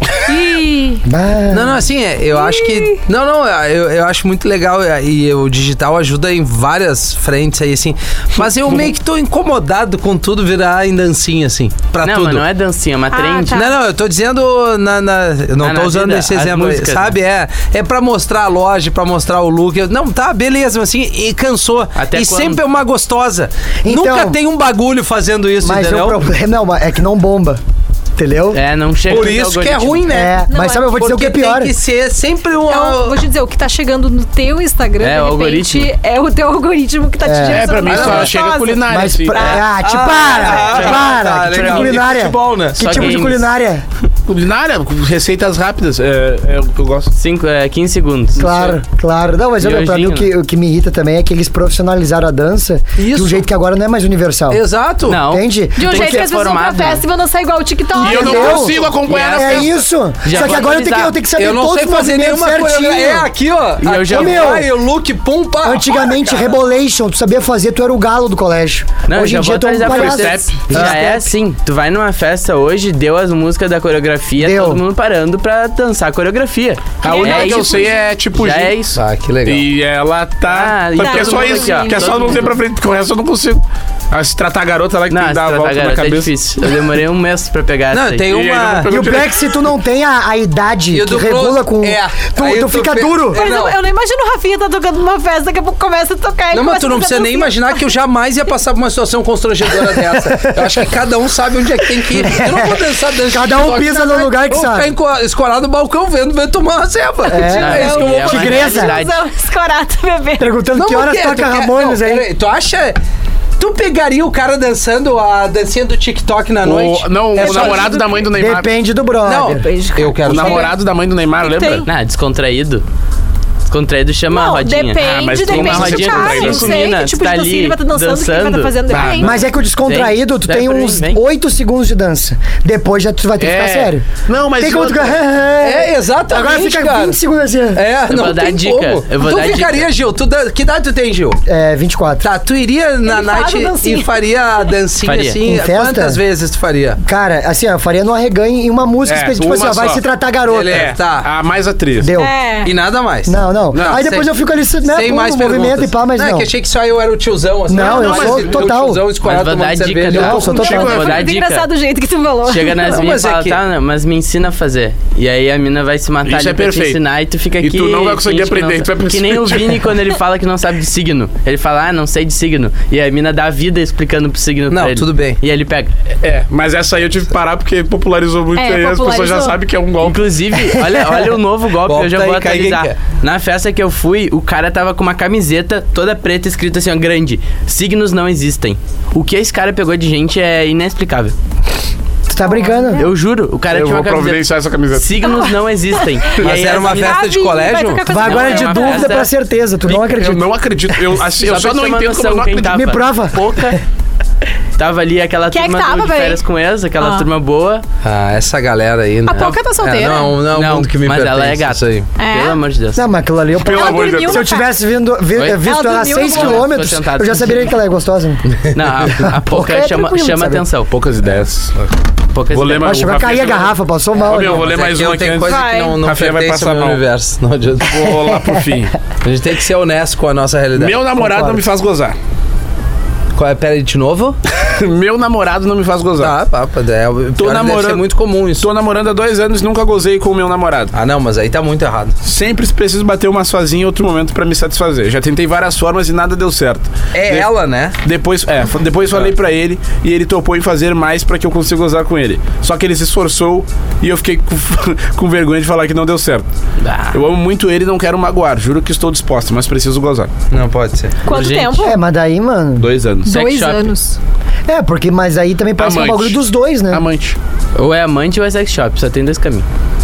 Ih, Ah, Não, não, assim, é, eu acho que. Não, não, é, eu, eu acho muito legal é, e o digital ajuda em várias frentes aí, assim. Mas eu meio que tô incomodado com tudo virar em dancinha, assim. Pra Não, tudo. mas não é dancinha, é uma trend. tá. Não, não, eu tô dizendo na. na- eu não Ah, tô na usando vida, esse as exemplo, aí, músicas, né? sabe? É, é pra mostrar a loja, pra mostrar o look. Eu- não, tá, beleza, mas assim, e cansou. Até e quando? sempre é uma gostosa. Então- Nunca tem um bagulho fazendo isso, mas entendeu? o problema não, mas é que não bomba. Entendeu? É, não chega Por no isso que é algoritmo. ruim, né? É, Não, mas é- sabe, eu vou dizer o que Porque é pior. É Tem que ser sempre um. então, vou te dizer, o que tá chegando no teu Instagram, É, de o repente, é o teu algoritmo que tá te É. direcionando. É, pra mim pra só gostosa. chega culinária. Mas assim. pra... Ah, te para! te ah, para! tá que tipo de culinária? Futebol, né? Que Só tipo de games. culinária? É. Culinária, com receitas rápidas, é, é o que eu gosto. Cinco, é, 15 segundos. Claro, claro. Não, mas olha, pra mim o que, o que me irrita também é que eles profissionalizaram a dança de né? Isso. um jeito que agora não é mais universal. Exato. Não. Entende? De um Tem jeito que que as pessoas vão pra formado, festa e vão dançar igual o TikTok. E eu não Entendeu? consigo acompanhar a É festa. isso. Já Só que agora eu tenho que, eu valorizar. tenho que saber Eu não todos sei os fazer movimentos nenhuma coisa. certinho. É aqui, ó. E eu já- Aqui, é Meu. vai, o look, pum, pá. Antigamente, Rebolation, tu sabia fazer, tu era o galo do colégio. Não, Hoje já em dia vou tu é um atualizar palhaço. pra vocês. Já é assim. Tu vai numa festa hoje, deu as músicas da coreografia, Deu. todo mundo parando pra dançar a coreografia. A única que eu sei é tipo Já Gil. é isso. Ah, que legal. E ela tá. Ah, Porque então é só todo mundo isso, aqui, ó. que é só Todo não ter mundo. pra frente, porque o resto eu não consigo. Ah, se tratar a garota lá que Não, tem que essa dar a volta na garota é cabeça. difícil. Eu demorei um mês pra pegar essa Não, aí. tem E aí uma. não pegou E o direito. Black, se tu não tem a, a idade E o que do close- regula com. é, aí tu eu tu tô fica pe- duro. É. Mas eu, Não. eu não imagino o Rafinha tá tocando numa festa, daqui a pouco começa a tocar e Não, mas começa tu a não fazer precisa nem um dancinha. imaginar que eu jamais ia passar por uma situação constrangedora dessa. Eu acho que cada um sabe onde é que tem que ir. Eu não vou dançar dança. Cada um pisa no lugar que sabe. Vou ficar enco- escorado no balcão vendo, vendo tomar uma ceva. É. É isso que eu vou É uma fazer. Tigresa. realidade. Não, escorado, bebê. Perguntando Não, é. que horas mas quer? Tu toca quer- Ramones não, aí. peraí, Tu acha. Tu pegaria o cara dançando a dancinha do TikTok na noite? O, não, É o só- namorado da mãe do Neymar. Depende do brother. Não, eu quero O namorado da mãe do Neymar, lembra? Tem. Ah, descontraído. Descontraído chama a Não, rodinha. Ah, depende, Ah, mas tu depende uma do rodinha com cara. três Não sei mina, que tipo tá de dancinha ali ele vai estar dançando, o que ele vai estar dançando. fazendo. Ah, Depende. Mas é que o descontraído, tu Vem tem pra mim, uns vem. 8 segundos de dança. Depois já tu vai ter que ficar É. sério. Não, mas Tem como eu- tu ficar. É, É, exatamente, Agora fica cara. 20 segundos assim. É, É, Eu não vou dar tem dica, como. eu vou tu dar ficaria, dica. Gil? Tu dan- Que idade tu tem, Gil? é, 24. Tá, tu iria na faz night a dancinha. e faria a dancinha Faria. assim? Em festa? Quantas vezes tu faria? Cara, assim, ó, eu faria no arreganho e uma música É, específica, tipo uma assim, ó, vai só. se tratar garota. Ele é. Tá. A mais atriz. Deu. É. E nada mais. Não, não, Não, Aí depois sem- eu fico ali, né, Sem pum, mais no movimento perguntas. e pá, mas é não. que achei que só eu era o tiozão, assim. Não, eu mas sou o- total. é O tiozão Mas escorado vou dar tomando dica cerveja. já. Não, sou total. Vou Foi dar muito engraçado dica. o jeito que tu falou. Chega nas Não, minas mas e é fala, que- tá, mas me ensina a fazer. E aí a mina vai se matar Isso ali é pra te perfeito. ensinar e tu fica E aqui. tu não vai conseguir finge que aprender, não tu vai sabe. Que nem o Vini quando ele fala que não sabe de signo. Ele fala, ah, não sei de signo. E a mina dá a vida explicando pro signo Não, pra ele. tudo bem. E aí ele pega. É, mas essa aí eu tive que parar porque popularizou muito É, e aí as pessoas já popularizou. sabem que é um golpe. Inclusive, olha, olha o novo golpe, Golpe eu já tá vou aí, cai quem atualizar. quer. Na festa que eu fui, o cara tava com uma camiseta toda preta escrito assim, ó, grande. Signos não existem. O que esse cara pegou de gente é inexplicável. Tu tá brincando. Eu juro, o cara Eu tinha vou uma camiseta. providenciar essa camiseta. Signos não existem. E Mas aí assim, era as uma meninas- festa de Davi, colégio? vai tocar com Vai essa agora Não, de é uma dúvida festa- pra certeza. Tu não Eu acredita. não acredito. Eu, assim, eu só pra não ter uma entendo como eu não noção, quem acredito. tava. Me prova. Pouca. Tava ali aquela Quem é que turma do tava, de véi? férias com ex, aquela Ah. turma boa. Ah, essa galera aí. né? Poca tá solteira? É, não, não, é um Não, mundo que me mas pertence, ela é gata. Isso aí. É? Pelo amor de Deus. Não, mas aquilo ali eu Pelo Ela amor de Deus. dormiu Se eu tivesse vindo, vi- Oi? visto Ela ela a dormiu 6 no- quilômetros, Tô sentado. eu já saberia que ela é gostosa. Não, a, a Pouca pouca é chama, tranquilo, chama sabe? atenção. Pouca, Poucas ideias. poucas Vou ideias. ler mais um Mas chegou a cair a Rafinha- garrafa, passou mal. Ô, meu, né? vou ler Mas é mais que uma não aqui tem antes. coisa que Vai. não, não Rafinha vai pertence passar ao meu mal. universo. Não adianta. Vou lá pro fim. A gente tem que ser honesto com a nossa realidade. Meu namorado não me faz gozar. Qual é? Pera aí, de novo? Meu namorado não me faz Tá, gozar. papo. É, o pior, Deve ser namorando. muito comum isso. Estou namorando há dois anos e nunca gozei com o meu namorado. Ah, não, mas aí tá muito errado. Sempre preciso bater uma sozinha em outro momento pra me satisfazer. Já tentei várias formas e nada deu certo. É De- ela, né? Depois, é, f- depois falei pra ele e ele topou em fazer mais pra que eu consiga gozar com ele. Só que ele se esforçou e eu fiquei com, com vergonha de falar que não deu certo. Ah. Eu amo muito ele e não quero magoar. Juro que estou disposta, mas preciso gozar. Não pode ser. Quanto Urgente. tempo? É, mas daí, mano. Dois anos. Sex Dois shop. anos. É, porque mas aí também pode ser um Amante. bagulho dos dois, né? Amante. Ou é amante ou é sex shop, só tem dois caminhos.